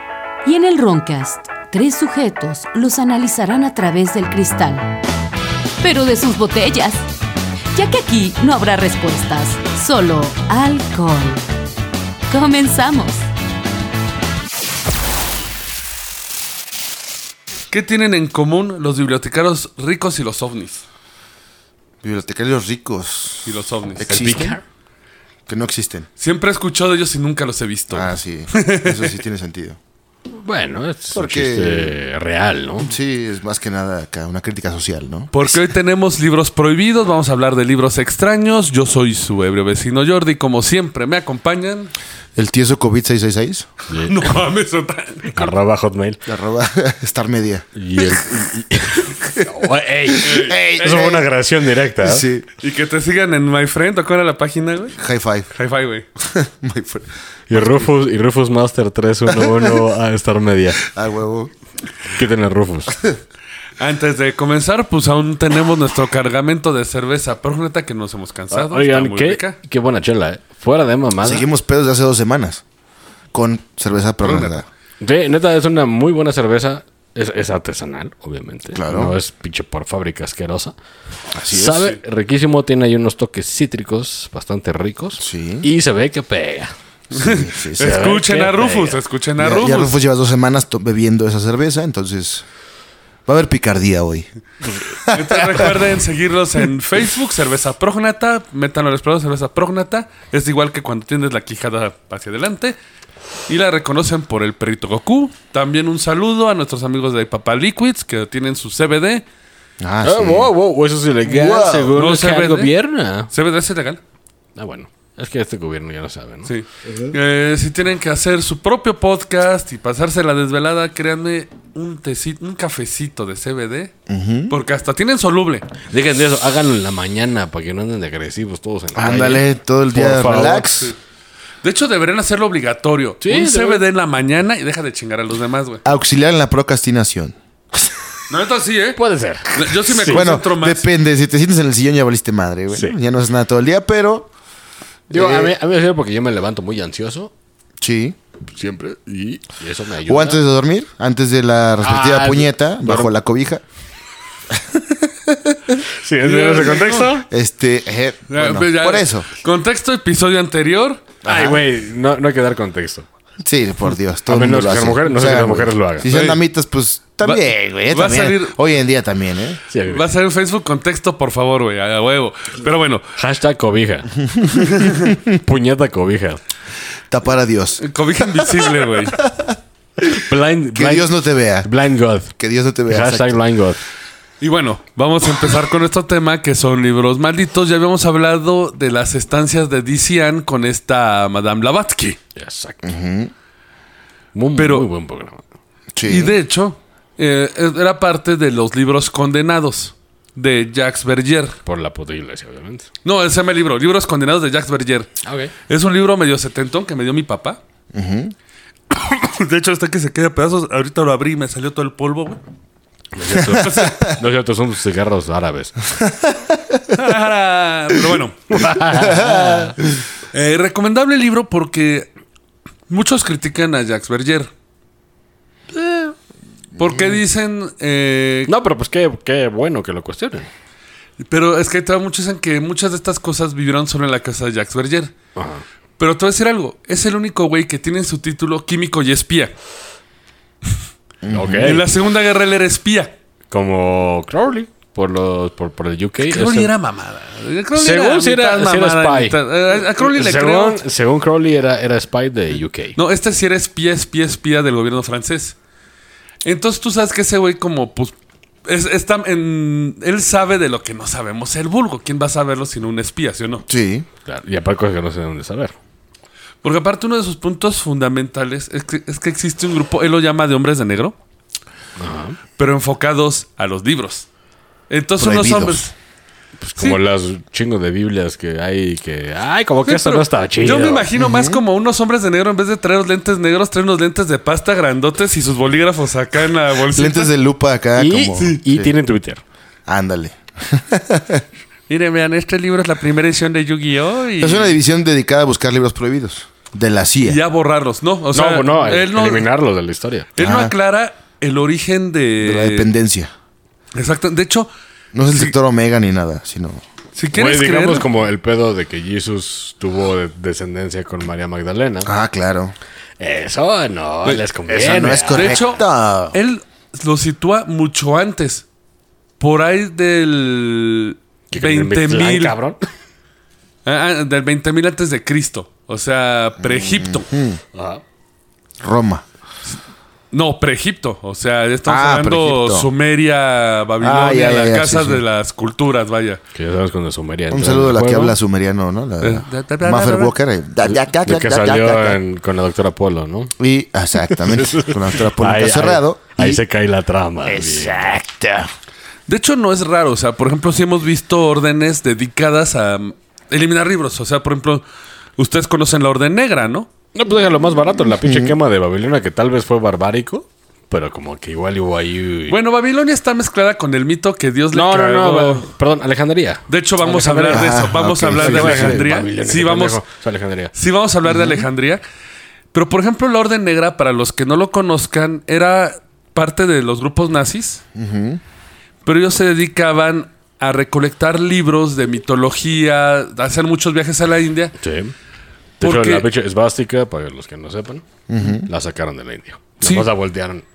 Y en el Roncast, tres sujetos los analizarán a través del cristal. Pero de sus botellas. Ya que aquí no habrá respuestas, solo alcohol. Comenzamos. ¿Qué tienen en común los bibliotecarios ricos y los ovnis? Bibliotecarios ricos. Y los ovnis. ¿Existen? Que no existen. Siempre he escuchado de ellos y nunca los he visto. Ah, sí. Eso sí tiene sentido. Bueno, es Porque- un chiste real, ¿no? Sí, es más que nada acá una crítica social, ¿no? Porque hoy tenemos libros prohibidos, vamos a hablar de libros extraños. Yo soy su ebrio vecino Jordi, como siempre me acompañan. El tieso COVID666, No mames, otra- Arroba Hotmail. arroba Star Media. Y el. Oh, ey. Eso fue una grabación directa. ¿eh? Sí, Y que te sigan en My Friend, ¿o cuál era la página, güey? high five. Hi-Fi, güey. My friend. Y Rufus, y Rufus Master 311 a Star Media. Ah, huevo. Quiten a Rufus. Antes de comenzar, pues aún tenemos nuestro cargamento de cerveza. Pero neta que nos hemos cansado. está Ah, Oigan, muy qué, rica. qué buena chela, ¿eh? Fuera de mamada. Seguimos pedos de hace dos semanas. Con cerveza prolongada. Sí, neta, es una muy buena cerveza. Es, es artesanal, obviamente. Claro. No es pinche por fábrica asquerosa. Así es. Sabe riquísimo, tiene ahí unos toques cítricos bastante ricos. Sí. Y se ve que pega. Sí, sí, sí. Es- Escuchen Qué a Rufus, pega. escuchen a Ya, ya Rufus. Rufus lleva dos semanas to- bebiendo esa cerveza, entonces va a haber picardía hoy. Entonces, recuerden seguirlos en Facebook, Cerveza Prógnata. Métanlo al explorador, Cerveza Prógnata. Es igual que cuando tienes la quijada hacia adelante. Y la reconocen por el perrito Goku. También un saludo a nuestros amigos de Papá Liquids que tienen su CBD. Ah, Ah, sí. wow, wow, eso es ilegal, Wow. según No lo se que el vende. gobierno. CBD es legal. Ah, bueno. Es que este gobierno ya lo sabe, ¿no? Sí. Eh, si tienen que hacer su propio podcast y pasarse la desvelada, créanme un tecito, un cafecito de CBD. Porque hasta tienen soluble. Dejen de eso, háganlo en la mañana para que no anden de agresivos todos en la calle. Ándale, todo el Por día favor. relax. De hecho, deberían hacerlo obligatorio. Sí, un de- CBD en la mañana y deja de chingar a los demás, güey. Auxiliar en la procrastinación. No, entonces sí, ¿eh? Puede ser. Yo sí me Bueno, concentro más. depende. Si te sientes en el sillón ya valiste madre, güey. Sí. Ya no haces nada todo el día, pero... Digo, a eh, mí, a mí me sirve porque yo me levanto muy ansioso, Sí. siempre, y, y eso me ayuda. O antes de dormir, antes de la respectiva Ah, puñeta, duerm- bajo la cobija. Sí, en ese contexto. Este, eh, Ya, bueno, pues ya- por eso. Contexto, episodio anterior. Ay, güey, no, no hay que dar contexto. Sí, por Dios. Todo A el mundo menos lo que hace. las mujeres- no sé si O sea, las mujeres lo hagan. Si son Sí. damitas, pues también, güey. va a también. salir- Hoy en día también, ¿eh? Sí, güey. Va a ser en Facebook contexto, por favor, güey, a huevo. Pero bueno, Hashtag cobija. Puñeta cobija. Tapar a Dios. cobija invisible, güey. Blind, Que blind- Dios no te vea. blind God. Que Dios no te vea. Hashtag exacto. blind God. Y bueno, vamos a empezar con nuestro tema que son libros malditos. Ya habíamos hablado de las estancias de DCN con esta Madame Blavatsky. Exacto. muy, Pero- muy buen programa. Sí. Y de hecho, eh, era parte de los libros condenados de Jacques Berger. Por la puta iglesia, obviamente. No, ese me libro, Libros condenados de Jacques Berger. Ok. Es un libro medio setentón que me dio mi papá. De hecho, hasta que se quede a pedazos, ahorita lo abrí y me salió todo el polvo, güey. No es cierto, no es cierto, son cigarros árabes. Pero bueno. Eh, recomendable libro porque muchos critican a Jacques Berger. Eh, porque dicen... eh, No, pero pues qué, qué bueno que lo cuestionen. Pero es que ahí te va, muchos dicen que muchas de estas cosas vivieron solo en la casa de Jacques Berger. Ajá. Pero te voy a decir algo. Es el único güey que tiene en su título Químico y Espía. Ok. En la Segunda Guerra él era espía. Como Crowley. Por, los, por, por el UK. Crowley Ese- era mamada. Crowley Según si era, mitad si era mamada, spy. mitad- eh, A Crowley le creo. según, según Crowley era, era spy de UK. No, este sí era espía, espía, espía del gobierno francés. Entonces tú sabes que ese güey como pues... es- está en- él sabe de lo que no sabemos el vulgo. ¿Quién va a saberlo sino un espía, sí o no? Sí. Claro, y aparte cosas que no sé de dónde saber. Porque aparte uno de sus puntos fundamentales es que, es que existe un grupo, él lo llama de hombres de negro, pero enfocados a los libros. Entonces unos Prohibidos. hombres... Pues como Sí. las chingos de Biblias que hay que. Ay, como que esto pero no está chido. Yo me imagino más como unos hombres de negro en vez de traer los lentes negros, traen unos lentes de pasta grandotes y sus bolígrafos acá en la bolsita. Lentes de lupa Ah, acá, Y, como. y sí. tienen Twitter. Ándale. Miren, vean, este libro es la primera edición de Yu-Gi-Oh! y- Es una división dedicada a buscar libros prohibidos. de la CIA. y a borrarlos. No, o sea, no, no, él no, eliminarlo de la historia. él no Ajá. aclara el origen de. De la dependencia. Exacto. De hecho, No es el eh, Sí. sector Omega ni nada, sino. si quieres Güey, digamos creer- como el pedo de que Jesús tuvo de- descendencia con María Magdalena. Ah, claro. Eso no Güey, les conviene. eso no es co- De hecho, Correcto. él lo sitúa mucho antes. Por ahí del Que con el 20.000. Mictlán, cabrón. Ah, ah, del 20.000 antes de Cristo. O sea, pre-Egipto. Mm, Ajá. Roma. No, pre-Egipto. O sea, ya estamos Ah, hablando pre-Egipto. Sumeria, Babilonia, Ah, ya, ya, las ya, casas sí, sí. de las culturas, vaya. Que ya sabes cuando Sumeria. Un entró saludo a en la que juego, habla sumeriano, ¿no? La, Eh, da, da, Maffer da, da, Walker. eh, da, da, da, De que da, da, salió da, da. en- con la doctora Polo, ¿no? Y exactamente, con la doctora Polo Ahí- ahí- cerrado. Ahí y- se cae la trama. Exacto. De hecho, no es raro. O sea, por ejemplo, sí hemos visto órdenes dedicadas a mm, eliminar libros. O sea, por ejemplo, ustedes conocen la Orden Negra, ¿no? No, pues déjalo más barato, la pinche quema de Babilonia, que tal vez fue barbárico, pero como que igual hubo ahí. Bueno, Babilonia está mezclada con el mito que Dios le no, no, no, cagó. ba- perdón, Alejandría. De hecho, vamos a hablar de eso. Ah, Vamos a ok. hablar Sí, de sí, sí. Alejandría. Sí, vamos, a Alejandría. sí, vamos a hablar de Alejandría. Pero, por ejemplo, la Orden Negra, para los que no lo conozcan, era parte de los grupos nazis. Pero ellos se dedicaban a recolectar libros de mitología, a hacer muchos viajes a la India. Sí. De hecho, Porque- la pinche esvástica, para los que no sepan, la sacaron de la India. Sí. Nomás la voltearon.